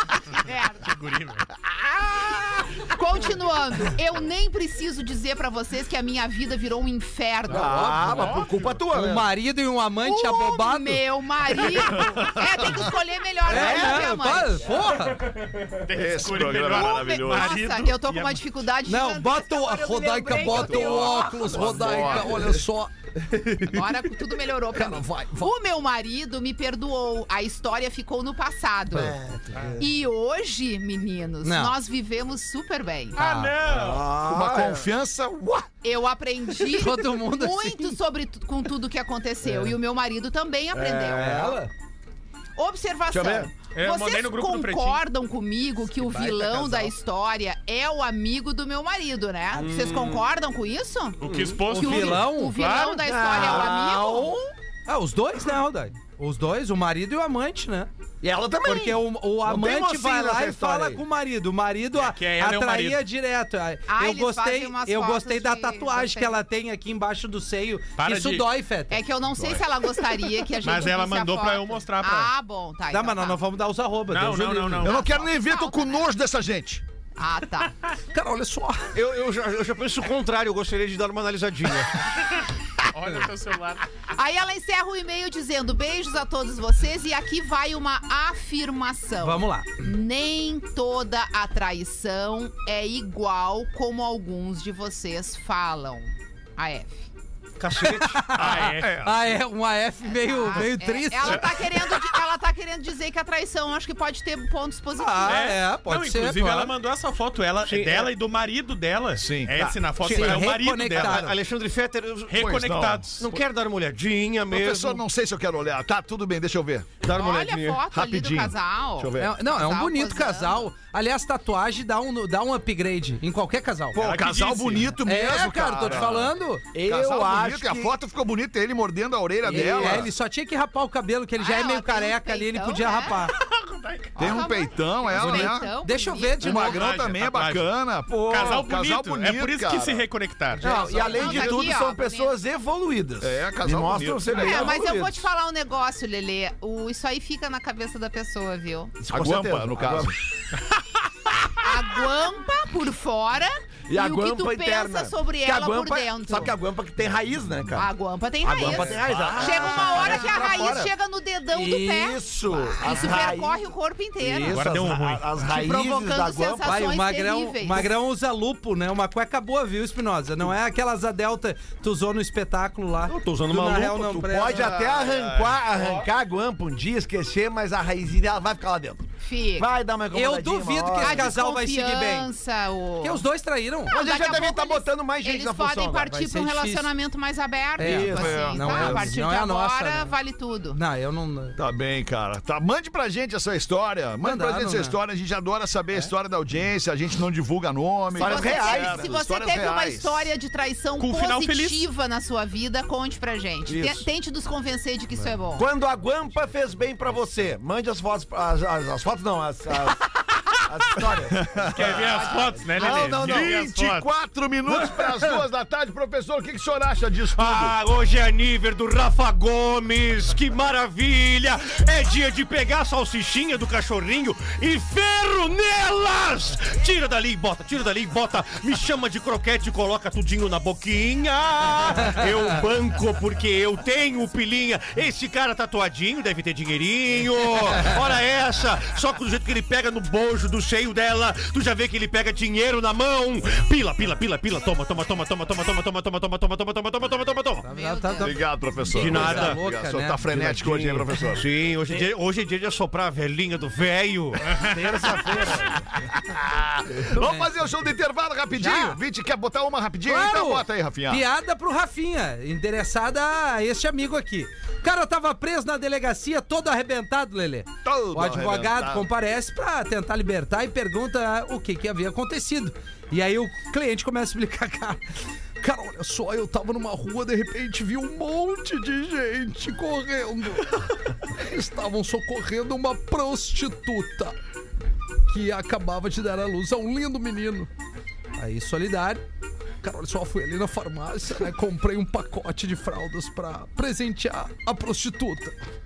Merda. Guri, meu. Ah! Continuando, eu nem preciso dizer pra vocês que a minha vida virou um inferno. Ah, mas por culpa tua, Um né? marido e um amante o abobado. meu marido. É, tem que escolher melhor né, É, minha não, mãe. Um para, porra! Esse Guri programa melhor. é maravilhoso. Nossa, Marido eu tô e com a uma mãe. dificuldade Não, gigantesca, bota o. agora eu me Rodaica, lembrei que eu bota tenho um o óculos, Rodaica, olha só. Agora tudo melhorou pra mim. vai, vai. O meu marido me perdoou. A história ficou no passado. E hoje, meninos, É, Não. nós vivemos super bem. Ah, não. Uma confiança. uá! Eu aprendi Todo mundo muito assim. É. sobre tu- com tudo que aconteceu. E o meu marido também aprendeu. Ela? Observação. Deixa eu ver. É, eu mandei Vocês no grupo do Pretinho. concordam comigo que o vilão da história é o amigo do meu marido, né? Vocês concordam com isso? Hum. O que expôs Que o tudo. vilão? O vilão Claro. da história é o amigo? Ah, os dois, né, Rodaica? Os dois, o marido e o amante, né? E ela também. Porque o, o amante mocinho vai lá nessa e história fala aí. com o marido. O marido a- que ela é o atraía marido. direto. Ah, eu eles gostei, fazem umas eu fotos gostei da de- tatuagem que gostei. ela tem aqui embaixo do seio. Para Isso de- dói, Feta. É que eu não sei se ela gostaria que a gente Mas ela visse a mandou pra foto. eu mostrar pra ela. Ah, bom, tá. Não, então mas nós tá. não vamos dar os arroba. Não, Deus o não, livre. não, Eu não. não quero nem ver, tô com nojo dessa gente. Ah, tá. Cara, olha só. Eu, eu, já, eu já penso o contrário, eu gostaria de dar uma analisadinha. Olha o teu celular. Aí ela encerra o e-mail dizendo beijos a todos vocês e aqui vai uma afirmação. Vamos lá. Nem toda a traição é igual como alguns de vocês falam. A F. Ah, é. Ah, é um AF meio, meio triste. Ah, Ela tá, querendo, di- ela tá querendo dizer que a traição acho que pode ter pontos positivos. Ah, é, pode Não, ser. Inclusive, claro. ela mandou essa foto ela, é dela é. e do marido dela. Sim. É esse na foto, Sim, é o marido reconectaram. dela. Alexandre Fetter, eu- Reconectados. não quero dar uma olhadinha mesmo. Professor, não sei se eu quero olhar. Tá, tudo bem, deixa eu ver. Dar uma Olha olhadinha. a foto ali Rapidinho. do casal. Deixa eu ver. É, não, é um Casal bonito posando. casal. Aliás, tatuagem dá um, dá um upgrade em qualquer casal. Pô, Ela que casal disse. bonito é, mesmo, cara, tô te falando. Casal Eu bonito, acho e a que... foto ficou bonita, ele mordendo a orelha Ele, dela. é, ele só tinha que rapar o cabelo, que ele já Ah, é ela meio tem um careca ali, ele peitão, podia né? rapar. Tem um Olha, peitão, é, ela, né? Bonitão, Deixa eu bonito. ver de O novo. magrão Tatuagem, também é tatuagem. bacana. Pô, Casal, bonito. Casal bonito, É por isso cara. que se reconectaram. Não, e além Não, de tá tudo, aqui, ó, são bonito. pessoas evoluídas. É, casal Me bonito. mostram ser bem É, mas eu vou evoluídos. te falar um negócio, Lelê. O, isso aí fica na cabeça da pessoa, viu? A Com guampa, certeza. no caso. A guampa por fora e, Ah! E a o que tu guampa interna. pensa sobre Porque a ela guampa- é- por dentro. Sabe que a guampa que tem raiz, né, cara? A guampa tem A raiz. guampa tem raiz. Ah, Chega uma hora que a pra raiz fora. chega no dedão do pé. Isso. Isso percorre o corpo inteiro. Isso, Agora deu um as, ruim. ra- as raízes provocando da sensação. guampa. Vai, o Ações magrão, Tá terríveis. o magrão usa lupo, né? Uma cueca boa, viu, Espinosa? Não é aquelas a delta tu usou no espetáculo lá. Eu tô usando uma lupa, não Tu presta. pode até arrancar, arrancar a guampa um dia, esquecer, mas a raizinha dela vai ficar lá dentro. Fica. Vai dar uma Eu incomodadinha duvido uma que hora. esse A casal vai seguir bem. desconfiança, O... Porque os dois traíram. Não, Mas eles daqui já a devem pouco tá eles- botando mais gente eles na podem função né? agora, partir vai para ser um difícil. relacionamento mais aberto. É, tipo é, assim, não tá? é- a partir não de é a agora, nossa, né? vale tudo. Não, eu não. Tá bem, cara. Tá, mande pra gente essa história. Mande pra Mandaram, gente essa né? É? história. A gente adora saber a história da audiência. A gente não divulga nome. Histórias Se você reais, teve- né? se você Histórias teve uma reais. história de traição Com um final feliz. positiva na sua vida, conte pra gente. Te- Isso. Tente nos convencer de que isso é bom. Quando a guampa fez bem pra você, mande as fotos, as, as- as fotos não, as... as... As histórias. Quer ver as fotos, né, Lelê? Não, não, não. Quer ver as fotos? 24 minutos para as duas da tarde. Professor, o que, que o senhor acha disso tudo? Ah, hoje é nível do Rafa Gomes, que maravilha! É dia de pegar a salsichinha do cachorrinho e ferro nelas! Tira dali e bota, tira dali e bota, me chama de croquete e coloca tudinho na boquinha! Eu banco porque eu tenho pilinha, esse cara Tá tatuadinho deve ter dinheirinho! Olha essa, só que do jeito que ele pega no bojo do cheio dela, tu já vê que ele pega dinheiro na mão! Pila, pila, pila, pila, toma, toma, toma, toma, toma, toma, toma, toma, toma, toma, toma, toma, toma, toma, toma, toma! tá, Meu tá, Deus. Obrigado, professor. De nada. Obrigado. Louca, Obrigado. O senhor né? tá frenético hoje, hein, professor? Sim, hoje é, dia, hoje é dia de assoprar a velhinha do velho. Vamos fazer o show do intervalo rapidinho. Ah, é. Já. Vinte, quer botar uma rapidinho? Claro. Então bota aí, Rafinha. Piada pro Rafinha, endereçada a este amigo aqui. O cara tava preso na delegacia, todo arrebentado, Lelê. Todo o advogado arrebentado. comparece pra tentar libertar e pergunta o que que havia acontecido. E aí o cliente começa a explicar, cara. Cara, olha só, eu tava numa rua, de repente vi um monte de gente correndo. Estavam socorrendo uma prostituta que acabava de dar à luz a um lindo menino. Aí, solidário. Cara, olha só, fui ali na farmácia, né? Comprei um pacote de fraldas pra presentear a prostituta.